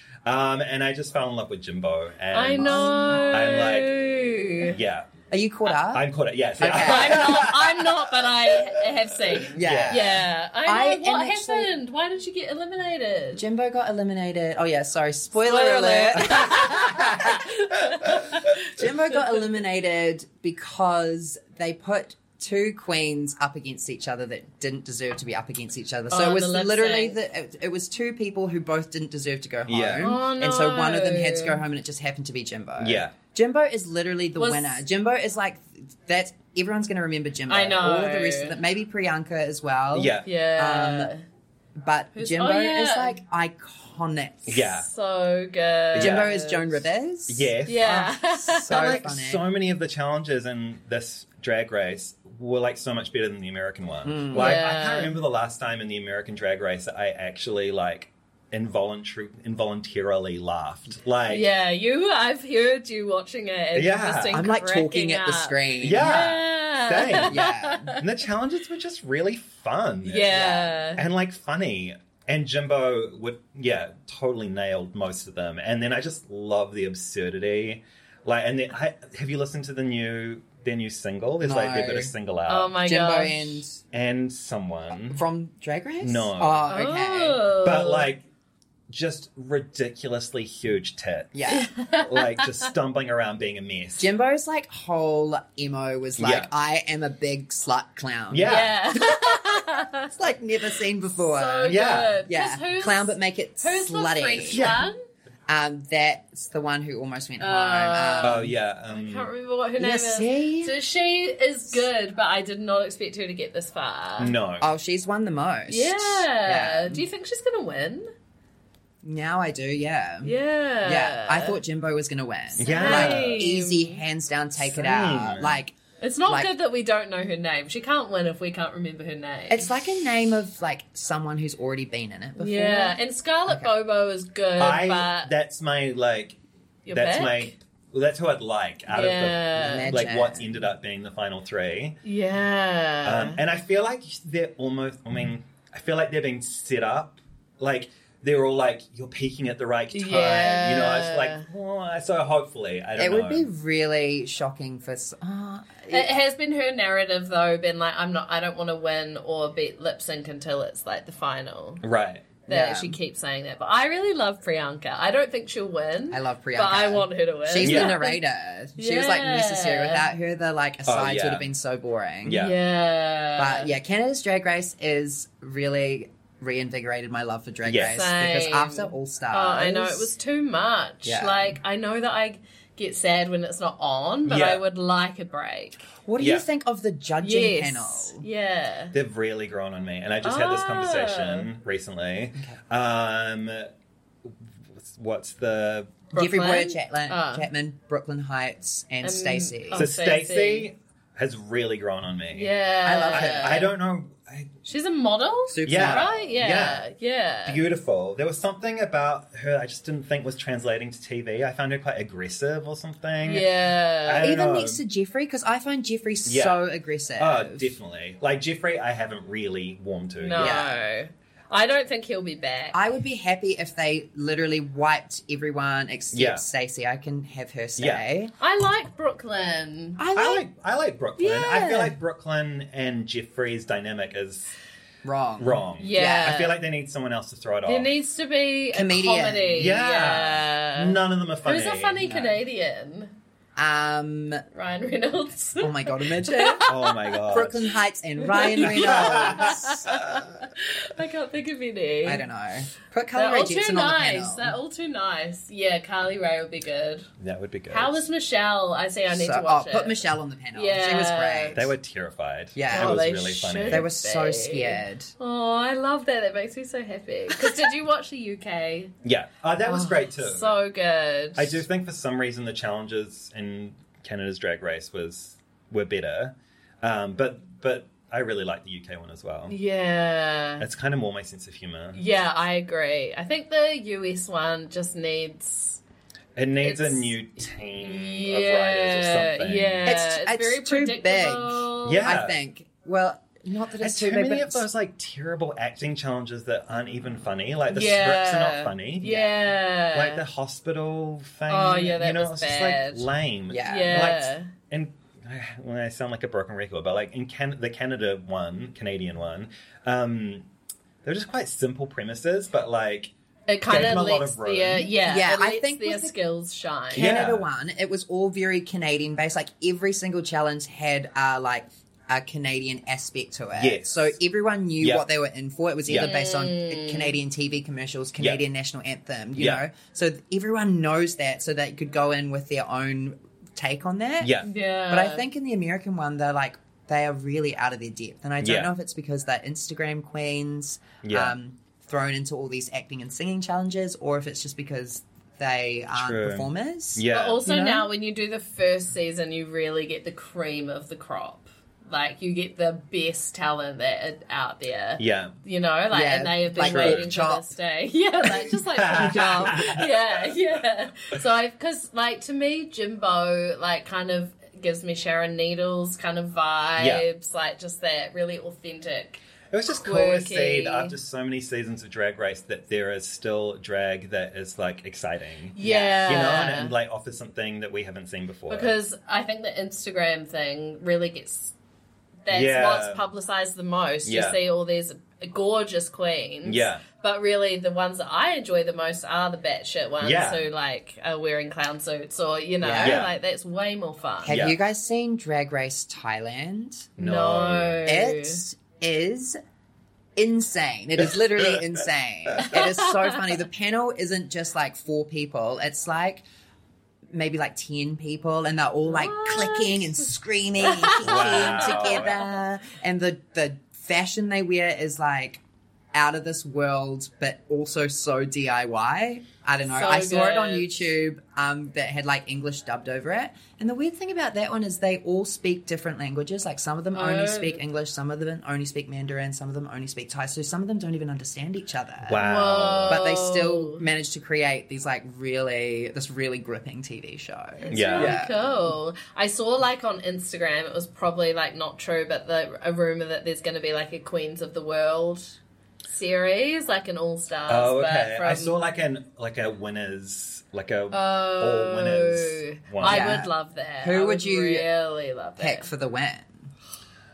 Um, and I just fell in love with Jimbo. And I know. I'm Yeah, Are you caught up? I'm caught. Yes. Okay. I'm not, I'm not, but I have seen. yeah. Yeah. I know. I am what actually- happened? Why did you get eliminated? Jimbo got eliminated. Oh yeah, sorry. Spoiler, Spoiler alert. alert. Jimbo got eliminated because they put two queens up against each other that didn't deserve to be up against each other. So Oh, it was the lip literally sync. the, it, it was two people who both didn't deserve to go home. Yeah. Oh, And so one of them had to no. go home and it just happened to be Jimbo. Yeah. Jimbo is literally the Was- winner. Jimbo is like that's everyone's going to remember Jimbo. I know. All of the rest of them, maybe Priyanka as well. Yeah. Yeah. Um, But Who's- Jimbo oh, yeah. is like iconic. Yeah. so good. Jimbo is Joan Rivers. Oh, Yes. Yeah. so But, like funny. so many of the challenges in this drag race were like so much better than the American one. Hmm. Like I Yeah. can't remember the last time in the American drag race that I actually like involuntary involuntarily laughed. Like yeah, you. I've heard you watching it. And Yeah. just been I'm like talking cracking at the up. screen. Yeah. Yeah. Same. Yeah. And the challenges were just really fun. Yeah. And like funny. And Jimbo would yeah, totally nailed most of them. And then I just love the absurdity. Like and then I, have you listened to the new their new single? There's like they've got No. a single out. Oh my Jimbo gosh. and and uh, someone. from Drag Race? No. Oh, okay. Oh. But like just ridiculously huge tit. Yeah. like just stumbling around being a mess. Jimbo's like whole emo was like, Yeah. I am a big slut clown. Yeah. Yeah. It's like never seen before. so Yeah. good. 'Cause yeah. Who's, Clown but make it who's the slutty. French Yeah. one? Um, that's the one who almost went Uh, home. Um, Oh yeah. I can't Um, remember what her name yeah, is. see? So she is good, but I did not expect her to get this far. no. Uh, Oh, she's won the most. Yeah. Yeah. Do you think she's gonna win? Now I do, yeah. Yeah. Mm. Yeah, I thought Jimbo was gonna win. Yeah. like Same. easy, hands down, take Same. it out. Like It's not Like- good that we don't know her name. She can't win if we can't remember her name. it's like a name of like someone who's already been in it before. yeah, and Scarlet Okay. Bobo is good, I but that's my like you're that's back? my well, that's who I'd like out Yeah. of the like Imagine. what ended up being the final three. yeah. Um, and I feel like they're almost. I mean, I feel like they're being set up. Like they're all like, "You're peaking at the right time." You know, it's like, "Oh," so hopefully, I don't It know. would be really shocking for. s- Oh, It has been her narrative though, been like, I'm not, I don't want to win or beat lip sync until it's like the final. right. That Yeah. she keeps saying that, but I really love Priyanka. I don't think she'll win. I love Priyanka. but I want her to win. She's Yeah. Oh, the narrator. She was like necessary. Yeah. Without her, the like asides yeah. would have been so boring. Yeah. yeah. yeah. But yeah, Canada's Drag Race is really reinvigorated my love for Drag Yes. Race because Same. after All Stars, Oh, I know it was too much. Yeah. Like I know that I get sad when it's not on, but Yeah. I would like a break. What do Yeah. you think of the judging Yes. panel? Yeah. They've really grown on me, and I just had this Ah. conversation recently. Um, what's- what's the Jeffrey Brooklyn? Boyer Chapman, Ah. Chapman, Brooklyn Heights, and Um, Stacey. oh. so Stacey. Stacey has really grown on me. Yeah. I love her. I, I don't know. I, She's a model, Super Yeah. model. right? Yeah. Yeah. beautiful. There was something about her I just didn't think was translating to TV. I found her quite aggressive or something. I Yeah. don't Even know. next to Jeffrey, because I find Jeffrey um, Yeah. so aggressive. Oh, definitely. Like Jeffrey, I haven't really warmed to. No. yet. Yeah. I don't think he'll be back. I would be happy if they literally wiped everyone except Yeah. Stacey. I can have her stay. Yeah. I like Brooklyn. I like, I like I like Brooklyn. I Yeah. feel like Brooklyn and Jeffrey's dynamic is wrong. wrong. Yeah. I feel like they need someone else to throw it off. There needs to be a Comedian. comedy. Yeah. None of them are funny. Who's a funny No. Canadian? Um. Ryan Reynolds. Oh my god, imagine Oh my god. Brooklyn Heights and Ryan Reynolds. I can't think of any. I don't know. Put They're Carly Rae all too Jepsen on the nice. panel. They're all too nice. Yeah, Carly Rae would be good. That would be good. How was Michelle? I say I need So- to watch oh, it. put Michelle on the panel. She was Yeah. great. they were terrified. Yeah. It Oh, was they really funny. should. They were so Babe. scared. Oh, I love that. That makes me so happy. Because did you watch the UK? Yeah. Uh, that was great too. Oh, So good. I do think for some reason the challenges in Canada's drag race was were better. Um, but but I really like the UK one as well. Yeah. It's kind of more my sense of humor. Yeah, I agree. I think the US one just needs. It needs a It's- new team Mm, of Yeah, writers or something. yeah. It's- it's, it's very too big. predictable. Yeah. I think. Well, not that There's it's too big, but many of those like terrible acting challenges that aren't even funny. Like the yeah. scripts are not funny. Yeah. Like the hospital thing. Oh, yeah, that you know, was it's bad. just like lame. Yeah. Yeah. And when I sound like a broken record, but like in Can- the Canada one, Canadian one, um, they're just quite simple premises, but like it kind gave them a of lot lets of room. their yeah, Yeah, it I lets think their with the- skills shine. Yeah. Canada one, it was all very Canadian based. Like every single challenge had uh, like a Canadian aspect to it. Yes. So everyone knew Yeah. what they were in for. It was either Yeah. based on Canadian TV commercials, Yeah. Canadian national anthem, you Yeah. know. So th- everyone knows that, so they could go in with their own take on that. yeah, Yeah. But I think in the American one, they're like they are really out of their depth, and I don't Yeah. know if it's because they're Instagram queens, Yeah. um, thrown into all these acting and singing challenges, or if it's just because they aren't True. performers. yeah. But also You know? now, when you do the first season, you really get the cream of the crop. Like you get the best talent that are out there. yeah. You know, like Yeah, and they have been like waiting for Chop. this day. Yeah, like just like Pork Chop. Yeah, yeah. So I, because like to me, Jimbo like kind of gives me Sharon Needles kind of vibes, like just that really authentic. It was just cool to see Quirky. that after so many seasons of Drag Race that there is still drag that is like exciting. Yeah, you know, and, and like offers something that we haven't seen before. because I think the Instagram thing really gets that's Yeah. what's publicized the most. Yeah. You see all these gorgeous queens, Yeah. But really, the ones that I enjoy the most are the batshit ones Yeah. who like are wearing clown suits or you know, Yeah. Yeah. like that's way more fun. Have Yeah. you guys seen Drag Race Thailand? no, It is insane. It is literally insane. It is so funny. The panel isn't just like four people, it's like maybe like 10 people, and they're all like What? clicking and screaming and kicking Wow. together. And the, the fashion they wear is like out of this world, but also so DIY. I don't know. So I saw it on good. YouTube um, that had like English dubbed over it. And the weird thing about that one is they all speak different languages. Like some of them Oh. only speak English, some of them only speak Mandarin, some of them only speak Thai. So some of them don't even understand each other. Wow. But they Whoa. still managed to create these like really, this really gripping TV show. It's Yeah. really Yeah. cool. I saw like on Instagram, it was probably like not true, but the a rumor that there's going to be like a Queens of the World series, like an All Stars. Oh, but okay. From, I saw like an like a winners, like a oh, all winners one. I Yeah. would love that. Who I would you really love Pick that? for the win.